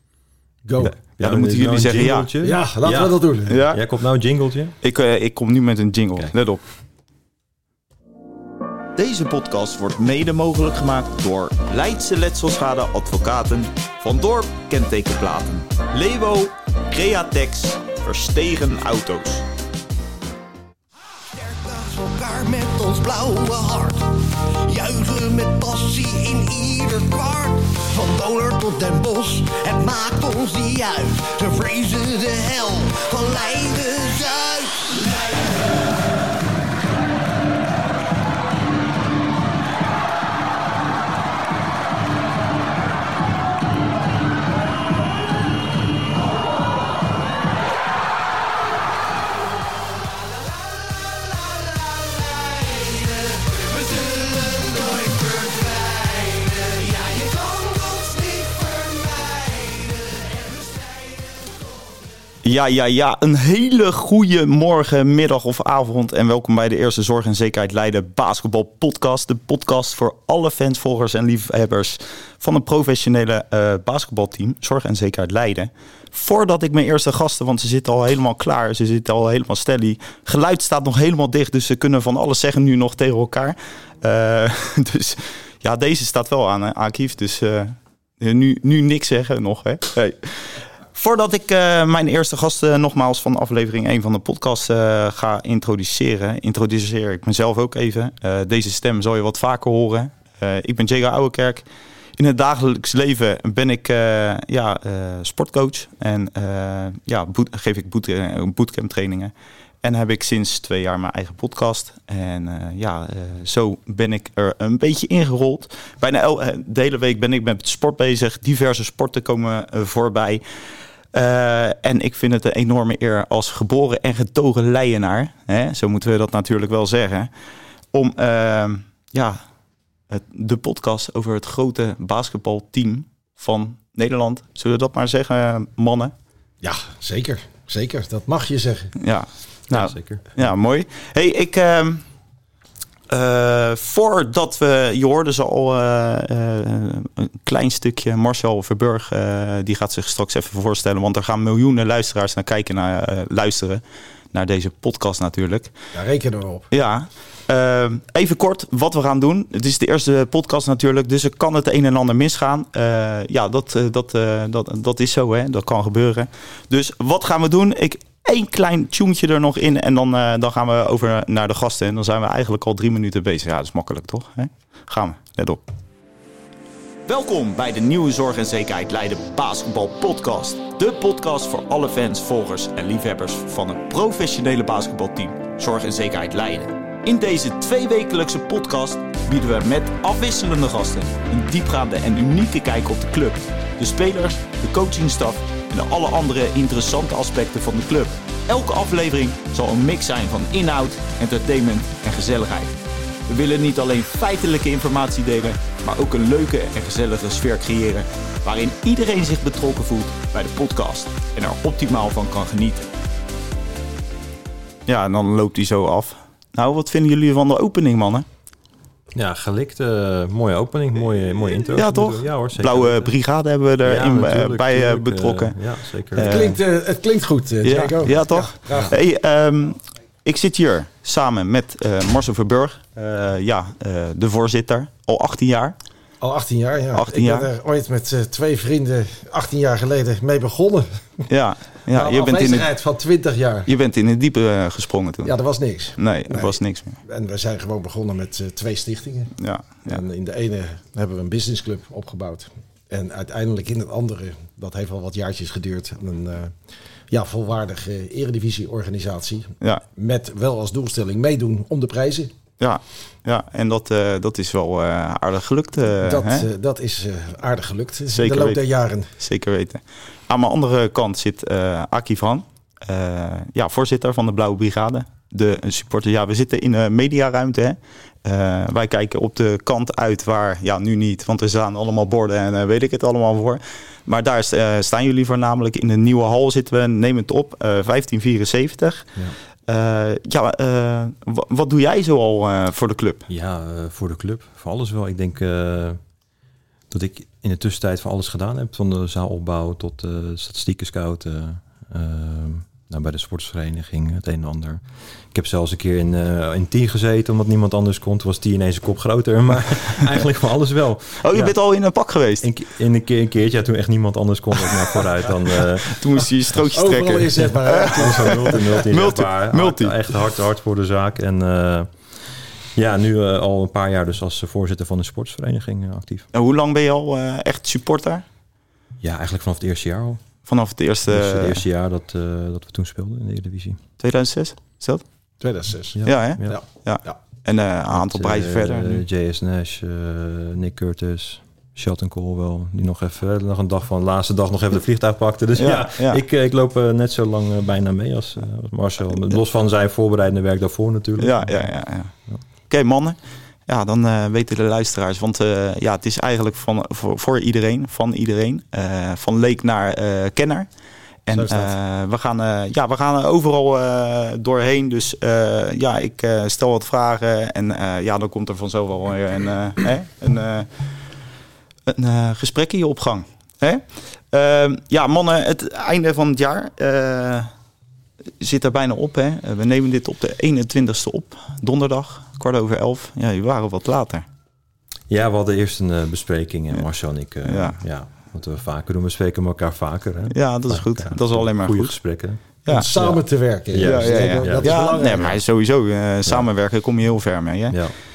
Go. Ja, dan moeten jullie zeggen ja. Ja, laten Ja. we dat doen. Ja? Jij komt nou een jingletje. Ik, eh, ik kom nu met een jingle. Kijk. Let op. Deze podcast wordt mede mogelijk gemaakt door Leidse Letselschade Advocaten, Van Dorp Kentekenplaten, Levo, Createx, Verstegen Auto's. Sterk naast elkaar met ons blauwe hart. Juichen met passie in ieder kwart. Van Doler tot Den Bosch, het maakt ons niet uit. Ze vrezen de hel van Leiden-Zuid. Ja, ja, ja. Een hele goede morgen, middag of avond. En welkom bij de eerste Zorg en Zekerheid Leiden Basketbal Podcast. De podcast voor alle fans, volgers en liefhebbers van een professionele eh, basketbalteam. Zorg en Zekerheid Leiden. Voordat ik mijn eerste gasten, want ze zitten al helemaal klaar. Ze zitten al helemaal stelly. Geluid staat nog helemaal dicht, dus ze kunnen van alles zeggen nu nog tegen elkaar. Eh, dus ja, deze staat wel aan, hè, Akief. Dus eh, nu, nu niks zeggen nog, hè. Hey. Voordat ik eh, mijn eerste gasten nogmaals van aflevering 1 van de podcast eh, ga introduceren, introduceer ik mezelf ook even. Eh, deze stem zal je wat vaker horen. Eh, ik ben Jago Ouwekerk. In het dagelijks leven ben ik eh, ja, eh, sportcoach en eh, ja, boot- geef ik boot, eh, bootcamp trainingen. En heb ik sinds twee jaar mijn eigen podcast. En eh, ja, eh, zo ben ik er een beetje ingerold. Bijna el- eh, de hele week ben ik met sport bezig. Diverse sporten komen eh, voorbij. Eh, en ik vind het een enorme eer als geboren en getogen leienaar. Hè? Zo moeten we dat natuurlijk wel zeggen. Om eh, ja, het, de podcast over het grote basketbalteam van Nederland. Zullen we dat maar zeggen, mannen? Ja, zeker. Zeker, dat mag je zeggen. Ja, nou, zeker. Ja, mooi. hey, ik. ehm, eh, voordat we. Je hoorde ze al eh, eh, een klein stukje. Marcel Verburg. eh, die gaat zich straks even voorstellen. Want er gaan miljoenen luisteraars naar kijken. Naar, eh, luisteren naar deze podcast natuurlijk. Daar rekenen we op. Ja. Ehm, even kort wat we gaan doen. Het is de eerste podcast natuurlijk, dus er kan het een en ander misgaan. Eh, ja, dat, eh, dat, eh, dat, dat is zo, hè. dat kan gebeuren. Dus wat gaan we doen? Ik één klein tunetje er nog in en dan, eh, dan gaan we over naar de gasten. En dan zijn we eigenlijk al drie minuten bezig. Ja, dat is makkelijk toch? Hè? Gaan we, let op. Welkom bij de nieuwe Zorg en Zekerheid Leiden Basketbal Podcast. De podcast voor alle fans, volgers en liefhebbers van het professionele basketbalteam Zorg en Zekerheid Leiden. In deze tweewekelijkse podcast bieden we met afwisselende gasten een diepgaande en unieke kijk op de club, de spelers, de coachingstaf en alle andere interessante aspecten van de club. Elke aflevering zal een mix zijn van inhoud, entertainment en gezelligheid. We willen niet alleen feitelijke informatie delen, maar ook een leuke en gezellige sfeer creëren waarin iedereen zich betrokken voelt bij de podcast en er optimaal van kan genieten. Ja, en dan loopt hij zo af. Nou, wat vinden jullie van de opening, mannen? Ja, gelikt. eh, mooie opening, mooie, mooie intro. Ja, toch? Ja hoor, zeker. Blauwe Brigade hebben we Ja, erin eh, natuurlijk, bij eh, natuurlijk, eh, betrokken. ja, zeker. Het, klinkt, eh, het klinkt goed, eh, Ja, Jago. ja, toch? graag. hey, ehm, ik zit hier samen met eh Marcel Verburg, eh, ja, eh, de voorzitter, al 18 jaar. Al 18 jaar, ja. 18 ik jaar. ben er ooit met eh, twee vrienden 18 jaar geleden mee begonnen. Ja, Ja, ja een Nou, je, bent in het, afwezigheid van 20 jaar. je bent in het diepe eh, gesprongen toen. Ja, dat was niks. Nee, er Nee. was niks meer. En we zijn gewoon begonnen met eh, twee stichtingen. Ja, ja. En in de ene hebben we een businessclub opgebouwd. En uiteindelijk in het andere, dat heeft al wat jaartjes geduurd, een eh, ja, volwaardige eredivisieorganisatie. ja, Met wel als doelstelling meedoen om de prijzen. ja, ja. En dat, eh, dat is wel eh, aardig gelukt. eh, dat, hè? eh, dat is eh, aardig gelukt in Zeker de loop weten. der jaren. Zeker weten. Aan mijn andere kant zit eh Aki van, eh, ja, voorzitter van de Blauwe Brigade. De supporter, ja, we zitten in een mediaruimte. Hè? Eh, wij kijken op de kant uit waar, ja, nu niet, want er staan allemaal borden en eh, weet ik het allemaal voor. Maar daar is- eh, staan jullie voornamelijk in de nieuwe hal zitten we, neem het op, eh, 1574. Ja, ja eh, wa- wat doe jij zoal eh, voor de club? Ja, eh, voor de club. Voor alles wel. Ik denk eh, dat ik in de tussentijd van alles gedaan heb. Van de zaalopbouw tot eh statistieken scouten. eh, nou, bij de sportsvereniging, het een en ander. Ik heb zelfs een keer in, eh in team gezeten, omdat niemand anders kon. Toen was die ineens een kop groter, maar eigenlijk van alles wel. Oh, je Ja. bent al in een pak geweest. In, in een, keer, een keertje, ja, toen echt niemand anders kon ook maar vooruit dan... eh, Toen moest je je strookjes Overal trekken. inzetbaar. Het was een multi, multi, Multi, zeg maar. multi. Hard- echt hard, hard voor de zaak. En eh, ja, nu eh, al een paar jaar dus als voorzitter van de sportsvereniging eh, actief. En hoe lang ben je al eh, echt supporter? Ja, eigenlijk vanaf het eerste jaar al. Vanaf het eerste, Dus het eerste jaar dat, eh, dat we toen speelden in de Eredivisie. 2006? Is dat? 2006. Ja, hè? Ja. Ja. Ja. Ja. En eh, een aantal prijzen Eh, verder. nu. JS Nash, eh, Nick Curtis, Shelton Colwell. Die nog even, eh, nog een dag van de laatste dag nog even de vliegtuig pakte. Dus Ja, ja, ja. Ik, eh, ik loop eh, net zo lang eh, bijna mee als, eh, als Marcel. Los van zijn voorbereidende werk daarvoor natuurlijk. Ja, ja, ja. ja. Oké, mannen. Ja, dan eh, weten de luisteraars. Want eh, ja, het is eigenlijk van, voor, voor iedereen, van iedereen. eh, van leek naar eh, kenner. En Zo is dat. eh, we, gaan, eh, ja, we gaan er overal eh, doorheen. Dus eh, ja, ik eh, stel wat vragen. En eh, ja, dan komt er vanzelf wel weer een, eh, hè, een, eh, een eh, gesprekje op gang. Hè? Ehm, ja, mannen, het einde van het jaar. eh, zit er bijna op. Hè? Eh, We nemen dit op de 21ste op, donderdag, kwart over elf. Ja, jullie waren wat later. Ja, we hadden eerst een eh, bespreking en Marcel en ik. eh, Ja. ja. wat we vaker doen, we spreken elkaar vaker. Hè? Ja, dat is Bij goed. elkaar. Dat is alleen maar Goede goed. gesprekken. Ja. Om samen te werken. Dus Ja, Ja, ja, ja. Dat, dat is ja belangrijk. nee, maar sowieso, eh, samenwerken kom je heel ver mee. Hè? Ja.